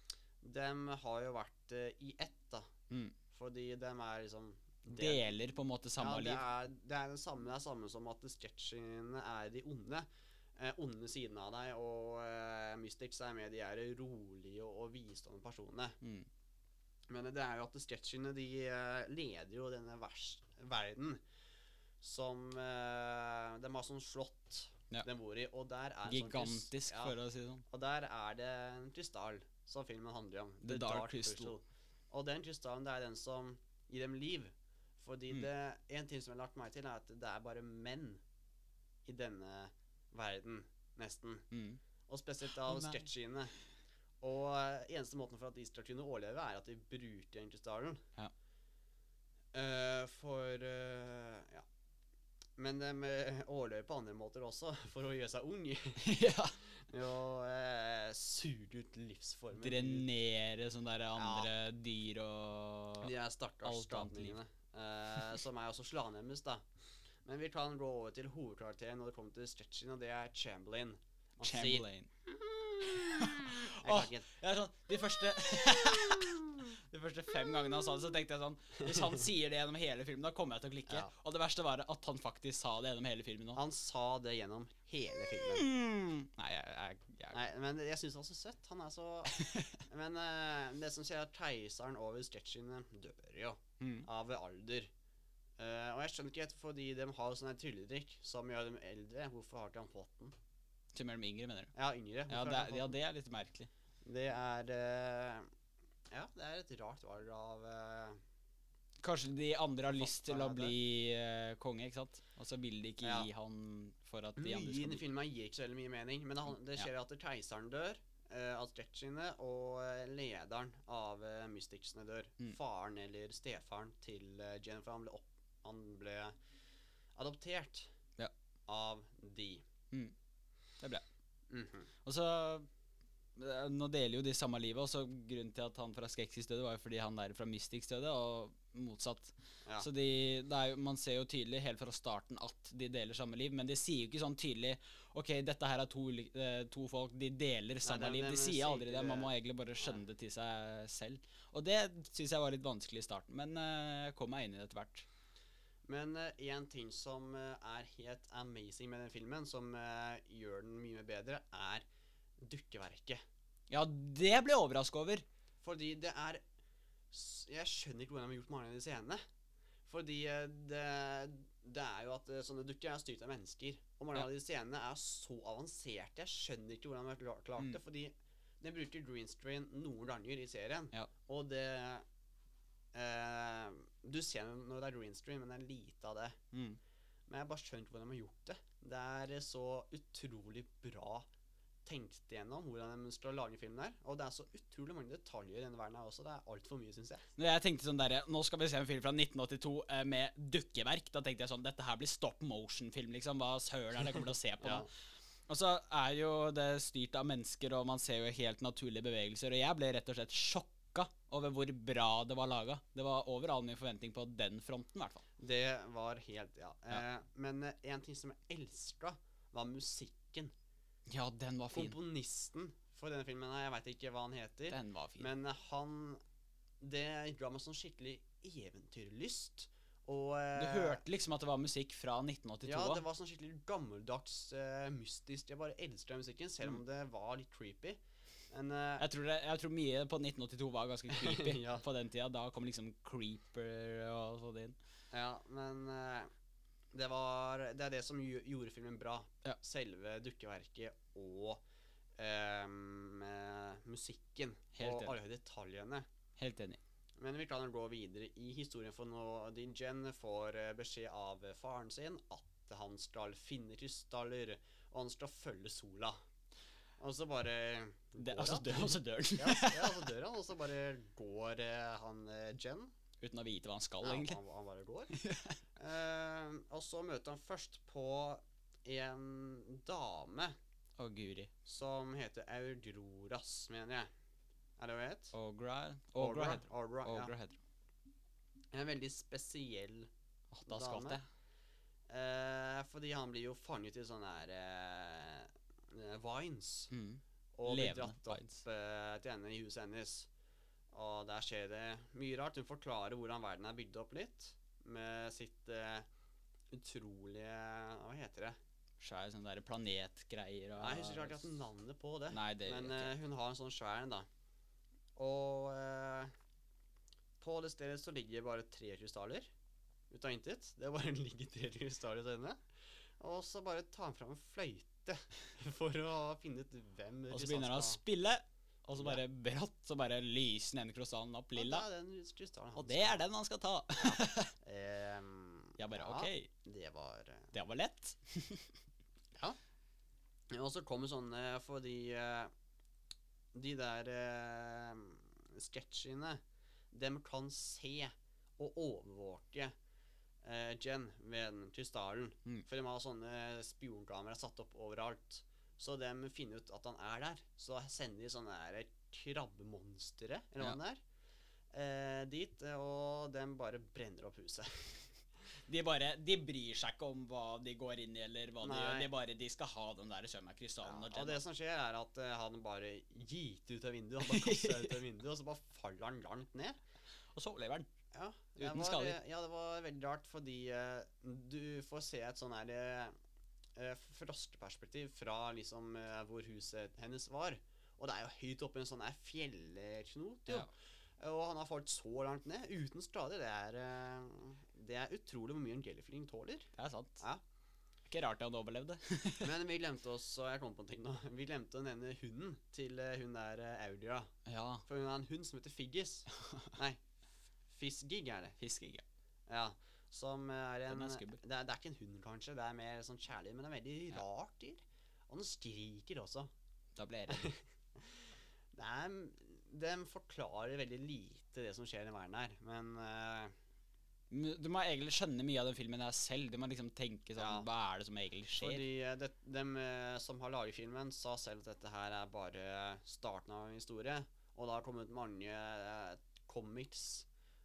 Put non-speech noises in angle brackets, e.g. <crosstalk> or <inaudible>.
dem har jo vært eh, i ett, da. Mm. Fordi dem er liksom delt. Deler på en måte samme ja, det liv. er, det er det samme, det er samme som at sketsjene er de onde. Eh, onde siden av deg, og eh, Mystics er med de er rolige og, og visdommende personene. Mm. Men det er jo at sketsjene de eh, leder jo denne vers verden som eh, De har sånn slott Ja. de bor i, og der er en sånn krys- Gigantisk, ja, for å si det sånn. og der er det en krystall som filmen handler om. The Dark Crystal. Og den krystallen det er den som gir dem liv. Fordi Mm. det, en ting som jeg har lagt meg til, er at det er bare menn i denne verden, nesten. <laughs> Mm. Og spesielt av Å, nei. sketsjene. Og eh, eneste måten for at de skal kunne overleve, er at de bruker den krystallen. Ja. Eh, for eh, ja. Men de eh, overlever på andre måter også, <laughs> for å gjøre seg ung. ja. Ved å eh, suge ut livsformen. Drenere sånne der andre dyr og De er stakkars alt annet liv. skapningene. eh, som er også slaven deres, da. Men vi kan gå over til hovedkarakteren når det kommer til stretching, og det er Chamberlain. Han sier- Chamberlain. <laughs> Jeg kan Åh, ikke- Det er sånn, de <laughs> første De første <laughs> fem gangene han sa det, så tenkte jeg sånn Hvis han sier det gjennom hele filmen, da kommer jeg til å klikke. Ja. Og det verste var at han faktisk sa det gjennom hele filmen òg. Han sa det gjennom hele filmen. Mm. Nei, jeg, jeg, jeg, Nei, men jeg syns han er så søtt. Han er så <laughs> Men eh, det som skjer, er at keiseren over stretchingene dør jo mm. av alder. Eh, og jeg skjønner ikke helt, fordi de har jo sånn her trylledrikk som gjør dem eldre. Hvorfor har ikke han fått den? Til mellom yngre, mener du? Ja, yngre. Ja hvorfor har det, sånn. ikke han fått er, ja, den? det er litt merkelig. Det er eh, Ja, det er et rart valg av eh, Kanskje de andre har lyst til å Forfatterne. bli eh, konge, ikke sant? Og så vil de ikke Ja. gi han for at de Mye andre i skal den bli filmen gir ikke så veldig mye mening, men han, det Ja. skjer at keiseren dør, eh, at stretchene og eh, lederen av eh, Mysticsene dør. Mm. Faren eller stefaren til eh, Jennifer, han ble, opp, han ble adoptert Ja. av de. Mm. Det ble. Mhm. Og så eh, Nå deler jo de samme livet, og så grunnen til at han fra Skeksis døde, var jo fordi han der fra Mystics døde, og motsatt. Ja. Så de, det er jo, man ser jo tydelig helt fra starten at de deler samme liv, men de sier jo ikke sånn tydelig Ok, dette her er to, ulik- eh, to folk, de deler samme dem- liv. dem De sier sier aldri ikke det. Man det. må egentlig bare skjønne det til seg selv. Og det syns jeg var litt vanskelig i starten, men eh, jeg kom meg inn i det etter hvert. Men én ting som eh, er helt amazing med den filmen, som eh, gjør den mye bedre, er dukkeverket. Ja, det ble jeg overraska over. Fordi det er s- Jeg skjønner ikke hvordan de har gjort mange av de scenene. Fordi eh, det, det er jo at eh, sånne dukker er styrt av mennesker. Og mange Ja. av de scenene er så avanserte. Jeg skjønner ikke hvordan de har klar- klart Mm. det. Fordi de bruker green screen noen ganger i serien. Ja. Og det eh, Du ser det når det er green screen, men det er lite av det. Mm. Men jeg bare skjønner ikke hvordan de har gjort det. Det er eh, så utrolig bra tenkt igjennom hvordan de skal lage filmen her. Og det er så utrolig mange detaljer i denne verden her også. Det er altfor mye, syns jeg. Når jeg tenkte sånn der, Nå skal vi se en film fra 1982 eh, med dukkeverk. Da tenkte jeg sånn Dette her blir stop motion-film, liksom. Hva søren er det jeg kommer til å se <laughs> på? Ja. nå? Og så er jo det styrt av mennesker, og man ser jo helt naturlige bevegelser. Og jeg ble rett og slett sjokka over hvor bra det var laga. Det var over all min forventning på den fronten, i hvert fall. Det var helt Ja. Ja. Eh, men eh, en ting som jeg elska, var musikken. Ja, den var fin. Komponisten for denne filmen her, jeg veit ikke hva han heter, Den var fin. men eh, han Det ga meg sånn skikkelig eventyrlyst. Og Du eh, hørte liksom at det var musikk fra 1982 Ja, det òg. var sånn skikkelig gammeldags, eh, mystisk. Jeg bare elska musikken, selv Mm. om det var litt creepy. Men eh, Jeg tror, det, jeg tror mye på 1982 var <laughs> ganske creepy Ja. på den tida. Da kom liksom Creeper og sånn inn. ja, men eh, det var Det er det som gjo- gjorde filmen bra. Ja. Selve dukkeverket og ehm, eh, musikken. Helt og enig. alle detaljene. Helt enig. Men vi klarer å gå videre i historien, for nå Dingen får eh, beskjed av eh, faren sin at han skal finne krystaller, og han skal følge sola. Og så bare Det, går altså, han. dør, altså dør den. ja, ja, altså, og så dør han, og så bare går eh, han eh, Jen. <laughs> Uten å vite hva han skal, Ja, <laughs> egentlig. han, han bare går. Eh, og så møter han først på en dame Å, guri. som heter Audroras, mener jeg. Er det hva hun het? Ogra Ogra heter det. Aura, ja. Ogra heter det. En veldig spesiell Å, Da skvatt Dame. jeg. eh, Fordi han blir jo fanget i sånne her eh, eh, Vines. Mm. Og blir Levende dratt opp vines. eh, til henne i huset hennes. Og der skjer det mye rart. Hun forklarer hvordan verden er bygd opp litt. Med sitt eh, utrolige Hva heter det? Svær sånn der planetgreier og Nei, Jeg husker ikke akkurat navnet på det. Nei, det Men vet jeg eh, hun har en sånn svær en, da. Og eh, på det stedet så ligger bare tre krystaller ut av intet. Det bare <laughs> ligger tre krystaller hos henne. Og så bare tar han fram en fløyte <laughs> for å finne ut hvem ikke. Og så begynner han å spille, og så bare brått så bare lyser den ene krystallen opp lilla. Og det er den krystallen Og det er den han skal ta. Ehm, Jeg bare ja, OK, Det var eh, det var lett. <laughs> eh, Og så kommer sånne fordi eh, De der eh, sketsjene Dem kan se og overvåke eh, Jen ved den krystallen. Mm. For de har sånne spionkamera satt opp overalt. Så dem finner ut at han er der. Så sender de sånne her eh, krabbemonstre, eller hva Ja. det er, eh, dit. eh, Og dem bare brenner opp huset. <laughs> De bare, de bryr seg ikke om hva de går inn i, eller hva de Nei. gjør. De bare, de skal ha den der sømmen av krystallen. Ja, og og det Jenna. som skjer, er at eh, han bare giter ut av vinduet. Han bare kaster seg ut av vinduet, og så bare faller han langt ned. Og så lever den. Ja, det Uten var, skader. eh, Ja, det var veldig rart, fordi eh, du får se et sånn her eh, eh, frosteperspektiv fra liksom eh, hvor huset hennes var. Og det er jo høyt oppe i en sånn her fjellknot, jo. Ja. Og han har falt så langt ned, uten skader. Det er, eh, det er utrolig hvor mye en jellyfling tåler. Det er sant. Ja. Ikke rart han overlevde. Men vi glemte også, jeg kom på en ting nå, vi glemte å nevne hunden til eh, hun der eh, Audia. <laughs> Ja, <laughs> For hun har en hund som heter Figgis. Nei, Fisgig er det. fisking. ja. Ja. Som er en Den er det, skummel. er, det er ikke en hund, kanskje. Det er mer sånn kjæledyr. Men det er veldig Ja. rart dyr. Og den skriker også. <laughs> Da ble jeg redd. Det er, de forklarer veldig lite det som skjer i verden her. Men eh, Men Du må egentlig skjønne mye av den filmen her selv. Du må liksom tenke sånn Ja. Hva er det som egentlig skjer? fordi eh, det, dem eh, som har laget filmen, sa selv at dette her er bare starten av en historie. Og det har kommet mange eh, comics